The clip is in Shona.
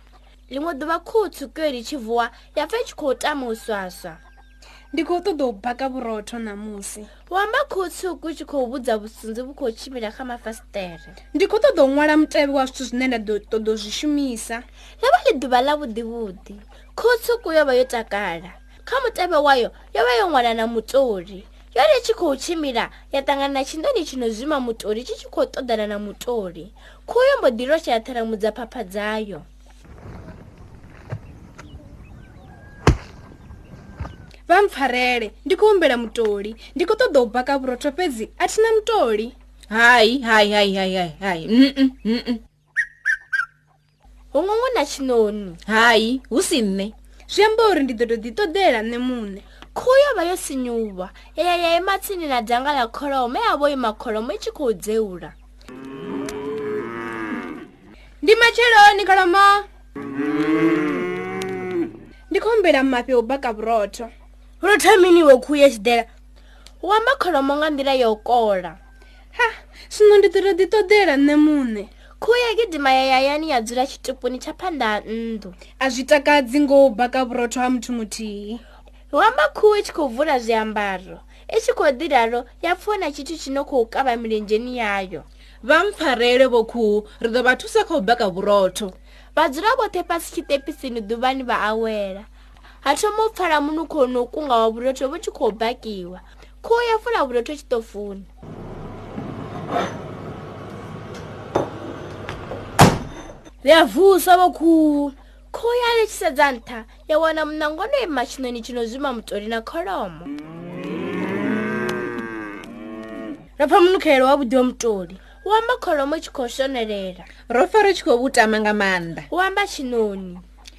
ḽiṅwe ḓuvha khutsuku yo ḽi tshi vuwa ya pfa i tshi khou tama u swaswa ndi khou ṱoḓa u baka vhurotho ṋamusi wamba khutsuku u tshi khou vhudza vhusunzi vhu khou tshimbila kha mafasiṱere ndi khou ṱoḓa u ṅwala mutevhe wa zwithu zwine nda ḓo ṱoḓa u zwi shumisa ḽo vha ḽi ḓuvha ḽa vhuḓivhuḓi khutsuku yo vha yo takala kha mutevhe wayo yo vha yo ṅwala na mutoli yone i tshi khou tshimbila ya ṱangana na tshindoni tshi no zwima mutoli tshi tshi khou ṱoḓana na mutoli khuhu yo mbo ḓi losha ya ṱharamudza phapha dzayo vha mpfarele ndi khou humbela mutoli ndi khou ṱoḓa u baka vhurotho fhedzi a thi na mutoli hai hai hai hai hai hai mm-mm, mm-mm. huṅwe ngu na tshinoni hai hu si nṋe zwi amba uri ndi ḓo tou ḓi ṱoḓela nṋe muṋe khuhu yo vha yo sinyuwa ya ya ya ima tsini na danga ḽa kholomo ya vho ima kholomo i tshi khou dzeula ndi matsheloni kholomo ndi khou humbela mafhi a u baka vhurotho lotha mini iwe khuhu ya tshiḓela wamba kholomo nga nḓila ya u kola ha zwino ndi ḓo tou ḓi ṱoḓela nṋe muṋe khuhu ya gidima ya yayani ya dzula tshitupuni tsha phanḓa ha nnḓu a zwi takadzi ngo u baka vhurotho ha muthu muthihi wamba khuhu i tshi khou vula zwiambaro i tshi khou ḓiralo ya pfhiwa na tshithu tshi no khou kavha milenzheni yayo vha mpfarele vho khuhu ri ḓo vha thusa kha u baka vhurotho vhadzula vhoṱhe fhasi tshiṱepisini ḓuvhani vha awela ha thoma u pfhala munukho no kunga wa vhurotho vhu tshi khou bakiwa khuhu ya fula vhurotho tshiṱofuni ri a vusa vho khuhu khuhu ya ḽi tshi sedza nṱha ya wana munango no ima tshinoni tshi no zwima mutoli na kholomo ra pfa munukhelo wavhuḓi wa mutoli u amba kholomo i tshi khou shonelela ro pfa ri tshi khou vhu tama nga maanḓa u amba tshinoni